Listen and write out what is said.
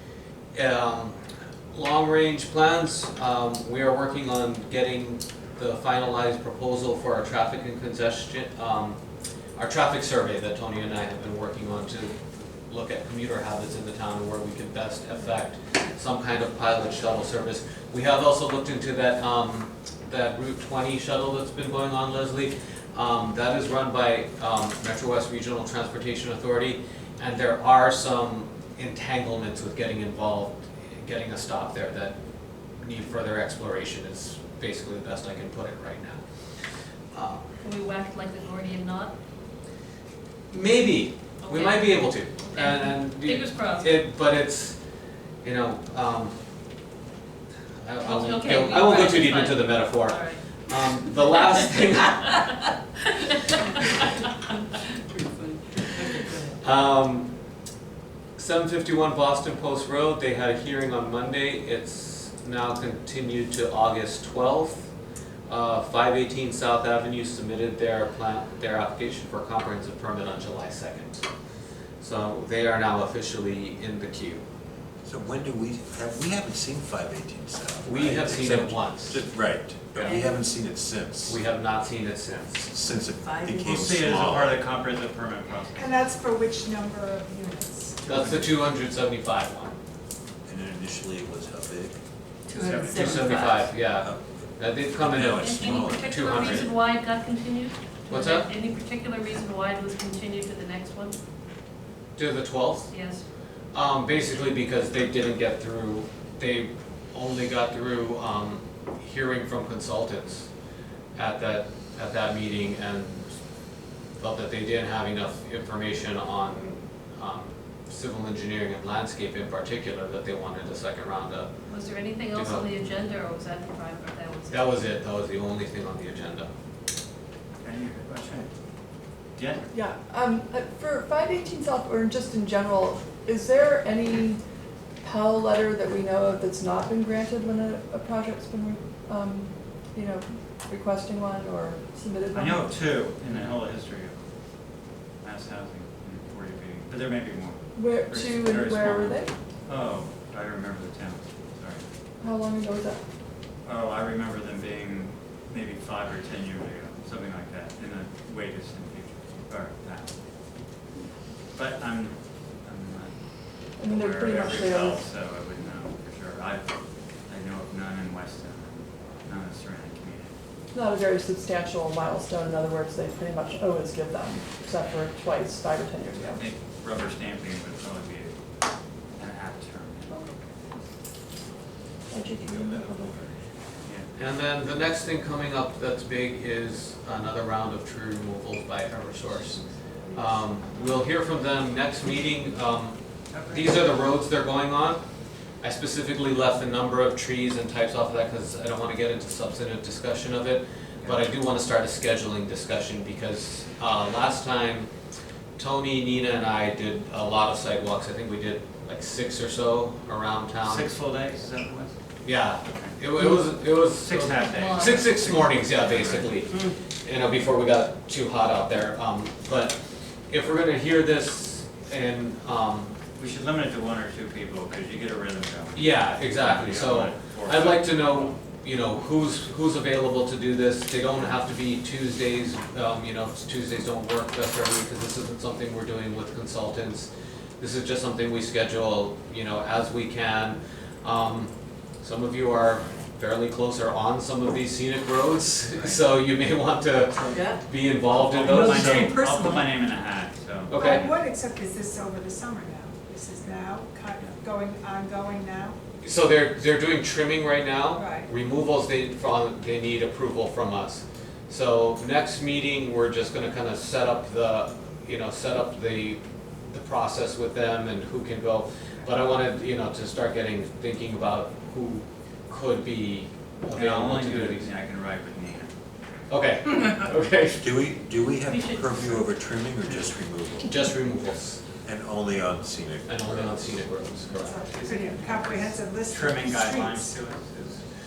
um, long-range plans, um, we are working on getting the finalized proposal for our traffic and congestion, um, our traffic survey that Tony and I have been working on to look at commuter habits in the town and where we can best affect some kind of pilot shuttle service. We have also looked into that, um, that Route twenty shuttle that's been going on, Leslie. Um, that is run by, um, Metro West Regional Transportation Authority, and there are some entanglements with getting involved, getting a stop there that need further exploration is basically the best I can put it right now. Um, Can we whack like the Gordian knot? Maybe, we Okay. might be able to, and, and. Fingers crossed. It, but it's, you know, um, I, I won't Okay, go, we- I won't go right, too deep fine. into the metaphor. Alright. Um, the last thing, um, seven fifty-one Boston Post Road, they had a hearing on Monday, it's now continued to August twelfth. Uh, five eighteen South Avenue submitted their plan, their application for a comprehensive permit on July second. So they are now officially in the queue. So when do we, have, we haven't seen five eighteen South. We right? have seen it Except- once, just- Right, but we Yeah. haven't seen it since, we have not seen it since. since it Five became small. We'll see it as a part of the comprehensive permit process. And that's for which number of units? That's the two hundred seventy-five one. And then initially it was how big? Two hundred and Two seventy-five. seventy-five, yeah. Oh, Uh, They've come in, No, at- it's- And any smaller, particular 200. reason why it got continued? What's Was there that? Any particular reason why it was continued to the next one? to the twelfth, Yes. um, basically because they didn't get through, they only got through, um, hearing from consultants at that, at that meeting and felt that they didn't have enough information on, um, civil engineering and landscape in particular, that they wanted a second round up. Was there anything else on the agenda or was that the driver that was? That was it, that was the only thing on the agenda. Any other question? Jen? Yeah, um, uh, for five eighteen South, or just in general, is there any Pell letter that we know of that's not been granted when a, a project's been, re- um, you know, requesting one or submitted I one? know of two in the whole history of mass housing in forty B, but there may be more. Where, Very- to very and where were small. they? Oh, I remember the town, sorry. How long ago was that? Oh, I remember them being maybe five or ten years ago, something like that, in the way distant future, or that. But I'm, I'm I not mean, they're aware pretty of much every there. cell, so I wouldn't know for sure. I, I know of none in Weston, none in the surrounding community. It's Not a very substantial milestone, in other words, they pretty much always give them, except for twice, five or ten years ago. I think rubber stamping would probably be an apt term. How'd you you do know, that? that one over. Yeah. And then the next thing coming up that's big is another round of tree removals by Eversource. Um, we'll hear from them next meeting, um, these are the roads they're going on. I specifically left the number of trees and types off of that because I don't wanna get into substantive discussion of it. But I do wanna start a scheduling discussion because, uh, last time Tony, Nina and I did a lot of sidewalks, I think we did like six or so around town. Six full days, is that what it was? Yeah, Okay. it wa- it was, it was. Six half Mm. days. Six, six mornings, yeah, basically, you know, before we got too hot out there, um, but if we're gonna hear this and, um, We should limit it to one or two people, because you get a rhythm going. yeah, exactly, so. I'd like to know, you know, who's, who's available to do this, they don't have to be Tuesdays, um, you know, if Tuesdays don't work best for everyone, because this isn't something we're doing with consultants. This is just something we schedule, you know, as we can. Um, some of you are fairly close or on some of these scenic roads, so you may want to Yeah. be involved in I'll put those. my Those three name, I'll put personally. my name in a hat, so. Okay. I would, except is this over the summer now? This is now, kind of going, ongoing now? So they're, they're doing trimming right now. Right. Removals, they, from, they need approval from us. So next meeting, we're just gonna kind of set up the, you know, set up the, the process with them and who can go. But I wanted, you know, to start getting, thinking about who could be And I'll available only to do do it these. if I can ride with Nina. Okay, okay, Do we, do we have We should- purview over trimming or just removal? just removals And only on scenic? and only on scenic roads, It's correct. a pretty comprehensive list of Trimming streets. guidelines to it is.